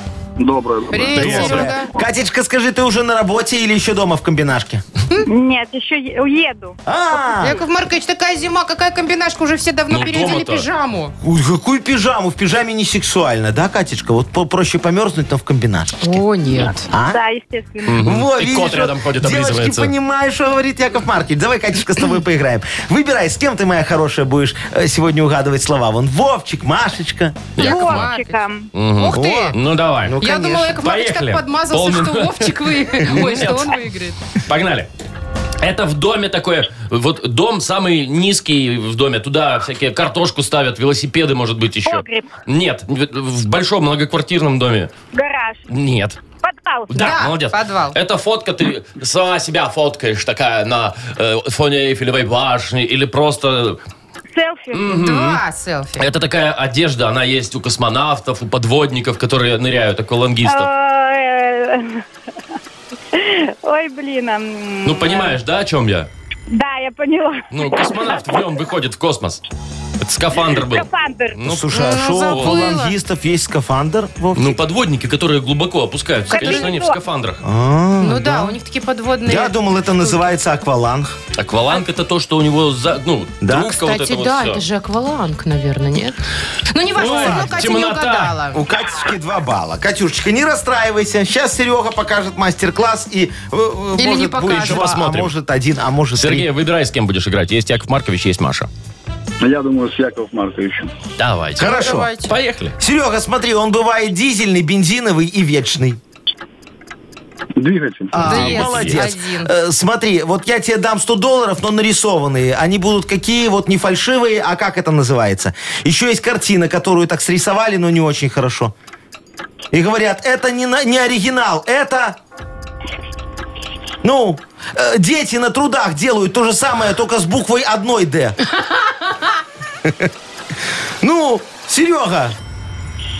Доброе. доброе. Привет, Серега. Катечка, скажи, ты уже на работе или еще дома в комбинашке? Нет, еще е- уеду. А, Яков Маркович, такая зима, какая комбинашка, уже все давно Ну, переодели дома-то. пижаму. ой, какую пижаму? В пижаме не сексуально, да, Катечка? Вот по- проще померзнуть, но в комбинашке. О, нет. А? Да, естественно. Во, И видишь, кот вот рядом ходит, Девочки, облизывается. понимаешь, что говорит Яков Маркич. Давай, Катюшка, с тобой поиграем. Выбирай, с кем ты, моя хорошая, будешь э, сегодня угадывать слова. Вон Вовчик, Машечка. Яков Вовчика. Ух ты. Ну давай. Ну, Я конечно. думала, Яков Маркович так Поехали. подмазался, Полмин- что Вовчик вы... Ой, что Нет. он выиграет. Погнали. Это в доме такое, вот дом самый низкий в доме, туда всякие картошку ставят, велосипеды, может быть, еще. Погреб. Нет, в в большом многоквартирном доме. Гараж. Нет. Подвал. Да, Да, молодец. подвал. Это фотка, ты сама себя фоткаешь такая на э, фоне Эйфелевой башни или просто... Селфи. Два селфи. Это такая одежда, она есть у космонавтов, у подводников, которые ныряют, А, аквалангистов. Э, Ой, блин. ам. Ну, понимаешь, да, о чем я? Да, я поняла. Ну, космонавт в нем выходит в космос. Это скафандр был. Скафандр. Ну, Слушай, а ну, шо, у забыла. фалангистов есть скафандр? Вовчик? Ну, подводники, которые глубоко опускаются, Которые конечно, они в глубоко. скафандрах. А, Ну да, у них такие ну, подводные. Я думал, это называется акваланг. Акваланг это то, что у него за, ну, Да? трубка вот Кстати, это вот да, всё. это же акваланг, наверное, нет? Ну, не важно, Ой, все равно Катя не темнота. угадала. У Катюшки 2 балла. Катюшечка, не расстраивайся. Сейчас Серега покажет мастер-класс и э, Или э, может, не будет покажет. два, Посмотрим. а может один, а может Сергей, выбирай, с кем будешь играть. Есть Яков Маркович, есть Маша. Я думаю, с Яковом Марковичем. три. Давайте. Хорошо. Давайте. Поехали. Серега, смотри, он бывает дизельный, бензиновый и вечный. Двигатель. А, Две, молодец. один. Э, смотри, вот я тебе дам 100 долларов, но нарисованные. Они будут какие? Вот не фальшивые, а как это называется? Еще есть картина, которую так срисовали, но не очень хорошо. И говорят, это не, на- не оригинал, это... Ну, э, дети на трудах делают то же самое, только с буквой одной «Д». Ну, Серега,